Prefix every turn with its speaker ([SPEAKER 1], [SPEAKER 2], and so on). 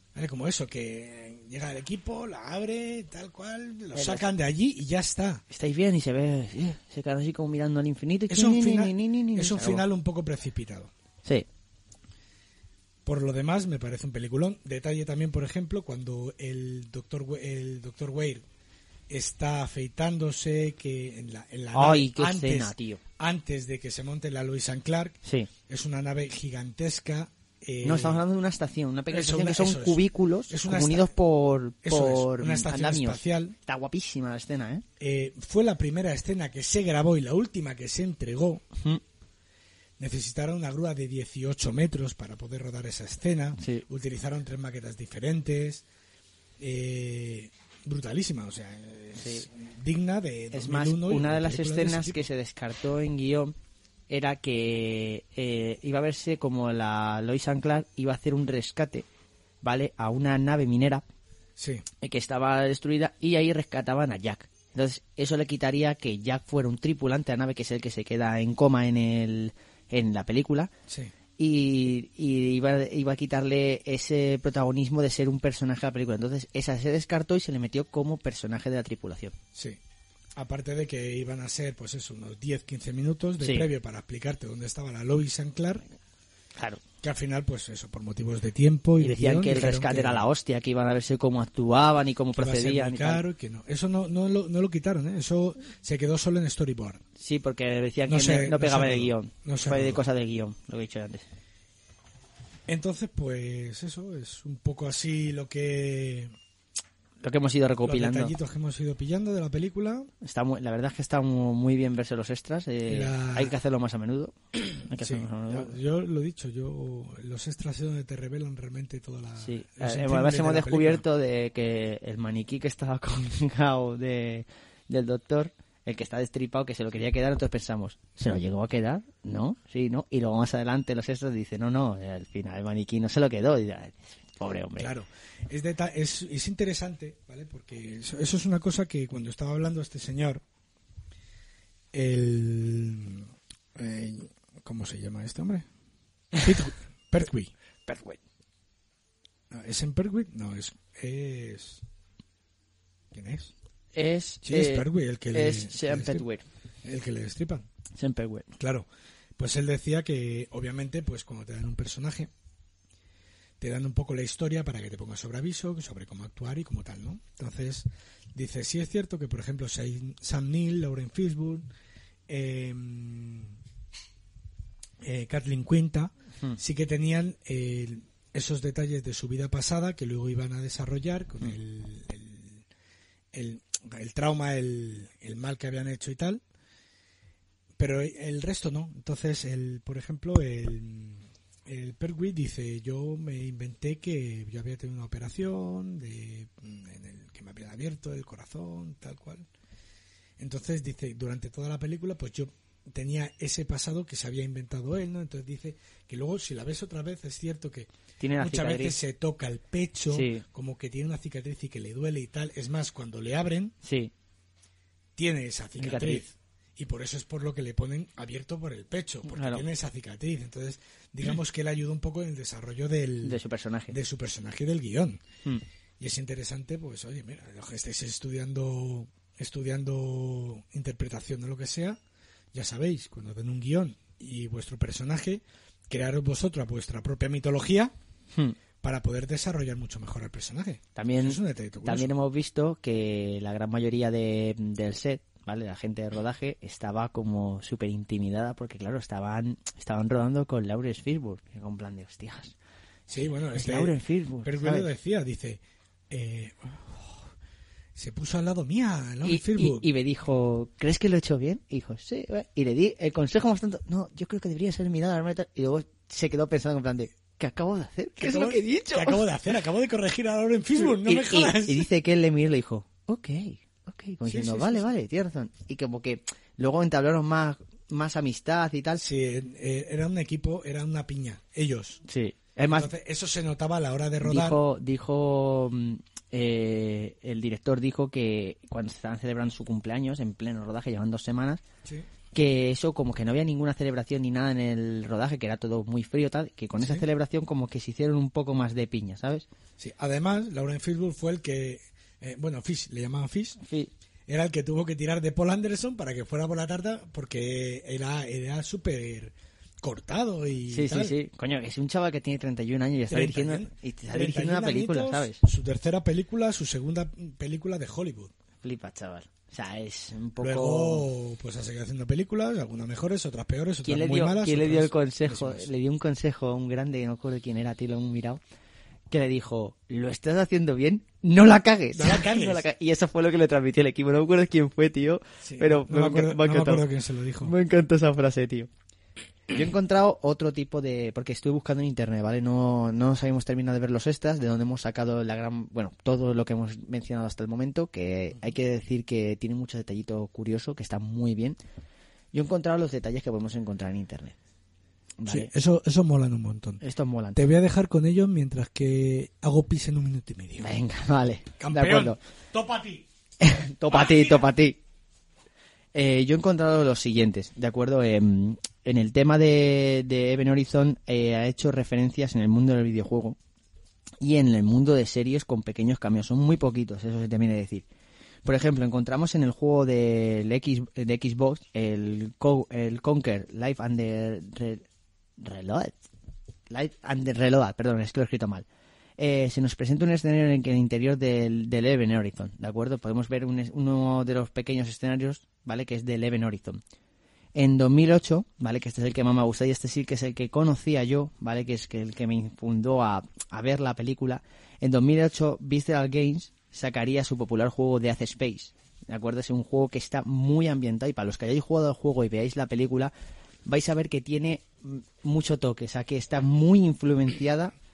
[SPEAKER 1] Vale, como eso, que llega el equipo, la abre, tal cual, lo
[SPEAKER 2] Pero-
[SPEAKER 1] sacan de allí y ya está.
[SPEAKER 2] estáis bien y se ve, sí, se quedan así como mirando al infinito. y
[SPEAKER 1] Es un
[SPEAKER 2] ni, ni,
[SPEAKER 1] final,
[SPEAKER 2] ni, ni, ni, ni,
[SPEAKER 1] es un
[SPEAKER 2] se acabó.
[SPEAKER 1] final un poco precipitado.
[SPEAKER 2] Sí,
[SPEAKER 1] Por lo demás, me parece un peliculón. Detalle también, por ejemplo, cuando el doctor, Wa- el doctor Wade está afeitándose, que en la, en la
[SPEAKER 2] Ay,
[SPEAKER 1] nave,
[SPEAKER 2] qué
[SPEAKER 1] antes,
[SPEAKER 2] escena, tío.
[SPEAKER 1] antes de que se monte la Louis and Clark,
[SPEAKER 2] sí.
[SPEAKER 1] es una nave gigantesca. eh,
[SPEAKER 2] No, estamos hablando de una estación, una pequeña
[SPEAKER 1] eso,
[SPEAKER 2] estación
[SPEAKER 1] una-
[SPEAKER 2] que son
[SPEAKER 1] eso es.
[SPEAKER 2] cubículos
[SPEAKER 1] Es una
[SPEAKER 2] unidos
[SPEAKER 1] esta-
[SPEAKER 2] por,
[SPEAKER 1] eso es,
[SPEAKER 2] por
[SPEAKER 1] una estación
[SPEAKER 2] andamios.
[SPEAKER 1] espacial.
[SPEAKER 2] Está guapísima la escena, ¿eh?
[SPEAKER 1] eh, fue la primera escena que se grabó y la última que se entregó.
[SPEAKER 2] Ujú.
[SPEAKER 1] Necesitaron una grúa de 18 metros para poder rodar esa escena.
[SPEAKER 2] Sí.
[SPEAKER 1] Utilizaron tres maquetas diferentes. Eh, brutalísima, o sea, es
[SPEAKER 2] Sí.
[SPEAKER 1] digna de.
[SPEAKER 2] Es más,
[SPEAKER 1] 2001 y
[SPEAKER 2] una de las
[SPEAKER 1] película ese
[SPEAKER 2] escenas
[SPEAKER 1] tipo.
[SPEAKER 2] que se descartó en guión era que eh, iba a verse como la Lois and Clark iba a hacer un rescate, ¿vale? A una nave minera
[SPEAKER 1] Sí,
[SPEAKER 2] eh, que estaba destruida y ahí rescataban a Jack. Entonces, eso le quitaría que Jack fuera un tripulante de la nave, que es el que se queda en coma en, el, en la película.
[SPEAKER 1] Sí.
[SPEAKER 2] Y, y iba, iba a quitarle ese protagonismo de ser un personaje de la película. Entonces, esa se descartó y se le metió como personaje de la tripulación.
[SPEAKER 1] Sí. Aparte de que iban a ser, pues eso, unos 10-15 minutos de
[SPEAKER 2] Sí.
[SPEAKER 1] previo para explicarte dónde estaba la Lobby St. Clair,
[SPEAKER 2] Claro.
[SPEAKER 1] que al final, pues eso, por motivos de tiempo y,
[SPEAKER 2] Y decían
[SPEAKER 1] guión,
[SPEAKER 2] que el
[SPEAKER 1] dijeron
[SPEAKER 2] rescate
[SPEAKER 1] que-
[SPEAKER 2] era la hostia, que iban a verse cómo actuaban y cómo
[SPEAKER 1] que iba a ser muy
[SPEAKER 2] procedían. y tal.
[SPEAKER 1] caro y que no. Eso no, no, lo, no lo quitaron, ¿eh? Eso se quedó solo en storyboard.
[SPEAKER 2] Sí, porque decían
[SPEAKER 1] No
[SPEAKER 2] que
[SPEAKER 1] sé,
[SPEAKER 2] no,
[SPEAKER 1] no
[SPEAKER 2] pegaba
[SPEAKER 1] sé
[SPEAKER 2] el
[SPEAKER 1] nada.
[SPEAKER 2] guión.
[SPEAKER 1] No sé
[SPEAKER 2] Fue de
[SPEAKER 1] nada.
[SPEAKER 2] cosa del guión, lo que he dicho antes.
[SPEAKER 1] Entonces, pues eso, es un poco así lo que...
[SPEAKER 2] Lo que hemos ido
[SPEAKER 1] Los
[SPEAKER 2] recopilando.
[SPEAKER 1] detallitos que hemos ido pillando de la película.
[SPEAKER 2] Está muy- la verdad es que está mu- muy bien verse los extras. eh,
[SPEAKER 1] La-
[SPEAKER 2] Hay que hacerlo más a menudo. Hay que
[SPEAKER 1] Sí,
[SPEAKER 2] hacerlo más a menudo.
[SPEAKER 1] yo- yo lo he dicho, yo los extras es donde te revelan realmente toda la...
[SPEAKER 2] Sí.
[SPEAKER 1] el
[SPEAKER 2] Eh,
[SPEAKER 1] sentido
[SPEAKER 2] además
[SPEAKER 1] de
[SPEAKER 2] hemos
[SPEAKER 1] la
[SPEAKER 2] descubierto de que el maniquí que estaba colgado de, del doctor, el que está destripado, que se lo quería quedar, entonces pensamos, ¿se lo llegó a quedar? ¿No? Sí, ¿no? Y luego más adelante los extras dicen, no, no, al final el maniquí no se lo quedó. Y ya, pobre hombre.
[SPEAKER 1] Claro, es, deta- es, es interesante, ¿vale? Porque eso, eso es una cosa que cuando estaba hablando este señor, el... eh, ¿Cómo se llama este hombre? Pit- Pertwee.
[SPEAKER 3] Pathway.
[SPEAKER 1] No, ¿Es en Pertwee? No, es... es... ¿Quién es?
[SPEAKER 2] Es, eh,
[SPEAKER 1] Sí, es Pertwee el que le-
[SPEAKER 2] es Sean
[SPEAKER 1] le destripa.
[SPEAKER 2] Pertwee.
[SPEAKER 1] El que le destripan.
[SPEAKER 2] Sean Pertwee.
[SPEAKER 1] Claro, pues él decía que obviamente pues cuando te dan un personaje te dan un poco la historia para que te pongas sobre aviso, sobre cómo actuar y como tal, ¿no? Entonces, dice, sí es cierto que, por ejemplo, Sam Sam Neill, Lauren Fishburne, eh, eh, Kathleen Quinta, sí que tenían eh, esos detalles de su vida pasada que luego iban a desarrollar con el, el, el- el trauma, el, el mal que habían hecho y tal, pero el resto no. Entonces, el, por ejemplo, el, el Pertwee dice, yo me inventé que yo había tenido una operación de, en el que me habían abierto el corazón, tal cual. Entonces dice, durante toda la película, pues yo tenía ese pasado que se había inventado él, ¿no? Entonces dice que luego, si la ves otra vez, es cierto que
[SPEAKER 2] Tiene la
[SPEAKER 1] muchas
[SPEAKER 2] cicatriz.
[SPEAKER 1] veces se toca el pecho,
[SPEAKER 2] Sí.
[SPEAKER 1] como que tiene una cicatriz y que le duele y tal. Es más, cuando le abren,
[SPEAKER 2] Sí,
[SPEAKER 1] tiene esa cicatriz.
[SPEAKER 2] Cicatriz.
[SPEAKER 1] Y por eso es por lo que le ponen abierto por el pecho, porque
[SPEAKER 2] Claro.
[SPEAKER 1] tiene esa cicatriz. Entonces, digamos que él ayuda un poco en el desarrollo del,
[SPEAKER 2] de su personaje.
[SPEAKER 1] de su personaje y del guión.
[SPEAKER 2] Mm.
[SPEAKER 1] Y es interesante, pues, oye, mira, los que estéis estudiando, estudiando interpretación de lo que sea, ya sabéis, cuando den un guión y vuestro personaje, crearos vosotros vuestra propia mitología
[SPEAKER 2] Hmm.
[SPEAKER 1] para poder desarrollar mucho mejor al personaje.
[SPEAKER 2] También,
[SPEAKER 1] Es un detallito curioso.
[SPEAKER 2] también hemos visto que la gran mayoría de, del set, ¿vale? La gente de rodaje estaba como súper intimidada porque, claro, estaban, estaban rodando con Laurel Fishburne. que Con plan de hostias.
[SPEAKER 1] Sí, bueno,
[SPEAKER 2] Es
[SPEAKER 1] este-
[SPEAKER 2] Laurel Fishburne.
[SPEAKER 1] Pero
[SPEAKER 2] ¿sabes?
[SPEAKER 1] lo decía, dice, eh, se puso al lado mía, ¿no?
[SPEAKER 2] Y,
[SPEAKER 1] El Firbu.
[SPEAKER 2] y- y me dijo, ¿crees que lo he hecho bien? Y dijo, sí. eh". Y le di el consejo más tanto. No, yo creo que debería ser mirado al meta. Y luego se quedó pensando en plan de, ¿qué acabo de hacer? ¿Qué, es
[SPEAKER 1] acabo-
[SPEAKER 2] lo que he dicho?
[SPEAKER 1] que acabo de hacer? Acabo de corregir a Lauren Fishburne, no
[SPEAKER 2] y,
[SPEAKER 1] me
[SPEAKER 2] y-
[SPEAKER 1] jodas.
[SPEAKER 2] y dice que él le miró y le dijo, ok, ok, como
[SPEAKER 1] Sí,
[SPEAKER 2] diciendo,
[SPEAKER 1] sí, sí,
[SPEAKER 2] vale,
[SPEAKER 1] sí.
[SPEAKER 2] vale, tienes razón. Y como que luego entablaron más, más amistad y tal.
[SPEAKER 1] Sí, eh, era un equipo, era una piña, ellos.
[SPEAKER 2] Sí. Además,
[SPEAKER 1] Entonces, eso se notaba a la hora de rodar.
[SPEAKER 2] dijo, dijo mm, eh, el director dijo que cuando se estaban celebrando su cumpleaños, en pleno rodaje, llevan dos semanas,
[SPEAKER 1] Sí.
[SPEAKER 2] que eso como que no había ninguna celebración ni nada en el rodaje, que era todo muy frío tal, que con esa
[SPEAKER 1] Sí.
[SPEAKER 2] celebración como que se hicieron un poco más de piña, ¿sabes?
[SPEAKER 1] Sí, Además, Lauren Fishburne fue el que, eh, bueno, Fish, le llamaban Fish,
[SPEAKER 2] Sí.
[SPEAKER 1] era el que tuvo que tirar de Paul Anderson para que fuera por la tarta porque era, era súper cortado y
[SPEAKER 2] Sí, sí,
[SPEAKER 1] tal.
[SPEAKER 2] sí. Coño, es un chaval que tiene 31 años y está
[SPEAKER 1] 30
[SPEAKER 2] dirigiendo,
[SPEAKER 1] años.
[SPEAKER 2] y está
[SPEAKER 1] 31
[SPEAKER 2] dirigiendo una película,
[SPEAKER 1] añitos,
[SPEAKER 2] ¿sabes?
[SPEAKER 1] Su tercera película, su segunda película de Hollywood.
[SPEAKER 2] Flipa, chaval. O sea, es un poco...
[SPEAKER 1] Luego, pues ha seguido haciendo películas, algunas mejores, otras peores, otras
[SPEAKER 2] ¿Quién le
[SPEAKER 1] muy
[SPEAKER 2] dio,
[SPEAKER 1] malas.
[SPEAKER 2] quién le dio
[SPEAKER 1] otras
[SPEAKER 2] el consejo?
[SPEAKER 1] pésimas.
[SPEAKER 2] Le dio un consejo a un grande, no recuerdo quién era, tío, un mirado, que le dijo, lo estás haciendo bien, no la cagues.
[SPEAKER 1] No la cagues.
[SPEAKER 2] ca- y eso fue lo que le transmitió el equipo. No me acuerdo quién fue, tío,
[SPEAKER 1] Sí,
[SPEAKER 2] pero
[SPEAKER 1] no me,
[SPEAKER 2] enca-
[SPEAKER 1] acuerdo,
[SPEAKER 2] ha
[SPEAKER 1] no me
[SPEAKER 2] encantado.
[SPEAKER 1] acuerdo quién se lo dijo.
[SPEAKER 2] Me encanta esa frase, tío. Yo he encontrado otro tipo de... Porque estoy buscando en internet, ¿vale? No, no nos habíamos terminado de ver los extras, de donde hemos sacado la gran... Bueno, todo lo que hemos mencionado hasta el momento, que hay que decir que tiene mucho detallito curioso, que está muy bien. Yo he encontrado los detalles que podemos encontrar en internet.
[SPEAKER 1] Sí,
[SPEAKER 2] ¿Vale?
[SPEAKER 1] eso, eso molan un montón.
[SPEAKER 2] Estos molan.
[SPEAKER 1] Te voy a dejar con ellos mientras que hago pis en un minuto y medio.
[SPEAKER 2] Venga, vale. De
[SPEAKER 1] Campeón,
[SPEAKER 2] acuerdo.
[SPEAKER 1] tópate.
[SPEAKER 2] topa a ti, topa a ti. Eh, yo he encontrado los siguientes, ¿de acuerdo? Em, en el tema de, de Even Horizon eh, ha hecho referencias en el mundo del videojuego y en el mundo de series con pequeños cambios. Son muy poquitos, eso se termina de decir. Por ejemplo, encontramos en el juego del X, de Xbox el, Co- el Conquer Life Under Re- Reload. Life Under Reload, perdón, es que lo he escrito mal. Eh, se nos presenta un escenario en el que el interior del, del Even Horizon, ¿de acuerdo? Podemos ver un es- uno de los pequeños escenarios, ¿vale? Que es del Even Horizon. En 2008, ¿vale? Que este es el que más me gusta y este sí que es el que conocía yo, ¿vale? Que es que el que me infundó a, a ver la película. En 2008, Visceral Games sacaría su popular juego de Hace Space. ¿De acuerdo? Es un juego que está muy ambientado y para los que hayáis jugado al juego y veáis la película, vais a ver que tiene mm, mucho toque, o sea, que está muy influenciada